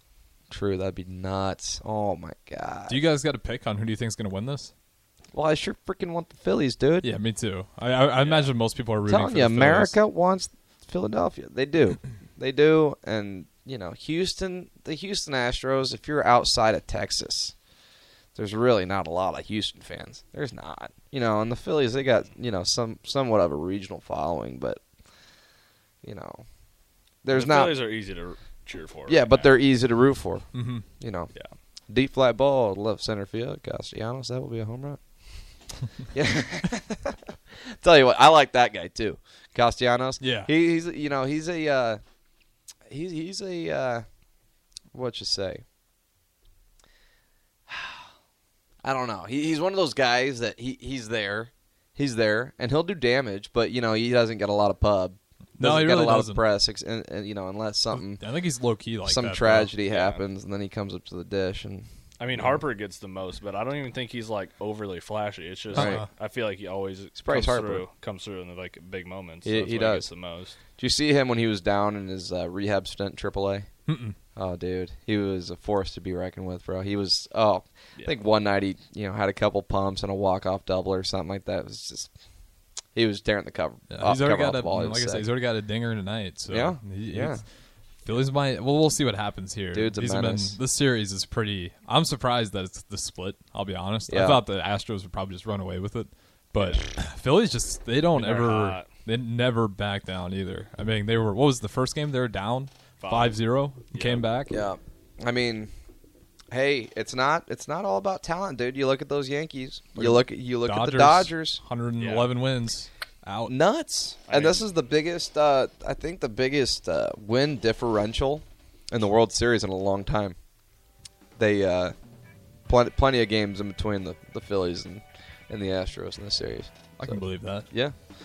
True. That'd be nuts. Oh, my God. do you guys got a pick on who do you think's going to win this? well, I sure freaking want the Phillies, dude. Yeah, me too. I, I, I imagine most people are I'm rooting telling for you, the America Phillies. wants Philadelphia. They do. they do. And, you know, Houston, the Houston Astros, if you're outside of Texas, there's really not a lot of Houston fans. There's not. You know, and the Phillies, they got, you know, some somewhat of a regional following, but, you know, there's the not. Phillies are easy to cheer for. yeah, right but now. they're easy to root for. Mhm. You know, Yeah. deep flat ball to left center field, Castellanos, that will be a home run. yeah. Tell you what, I like that guy too, Castellanos. Yeah. he, he's you know he's a uh, he's he's a uh, what you say. I don't know. He, he's one of those guys that he, he's there, he's there, and he'll do damage, but you know he doesn't get a lot of pub. No, doesn't he get really a lot doesn't. of press, ex- and, and, you know, unless something I think he's low key like some that, though. tragedy Yeah. happens, and then he comes up to the dish and I mean, Harper gets the most, but I don't even think he's like overly flashy. It's just Right. like, I feel like he always Bryce comes Harper. through, comes through in the like big moments. He- so that's he why does. gets the most. Did you see him when he was down in his uh, rehab stint, AAA? Mm-mm. Oh, dude, he was a force to be reckoned with, bro. He was. Oh, I Yeah. think one night he, you know, had a couple pumps and a walk off double or something like that. It was just. He was tearing the cover. Yeah, off, he's already cover got off a the ball, he like was I said, sick. he's already got a dinger tonight. So Yeah, he- yeah. he's- Phillies might. Well, we'll see what happens here. Dude's a These have menace. Been, this series is pretty. I'm surprised that it's the split. I'll be honest. Yeah. I thought the Astros would probably just run away with it, but Phillies just they don't They're ever hot. they never back down either. I mean, they were what was the first game? They were down five zero, came back. Yeah. I mean, hey, it's not it's not all about talent, dude. You look at those Yankees. You look at you look at the Dodgers. 111 wins out. Nuts. I and this mean- is the biggest uh I think the biggest uh win differential in the World Series in a long time. They uh plenty plenty of games in between the, the Phillies and, and the Astros in this series. I can believe that. Yeah.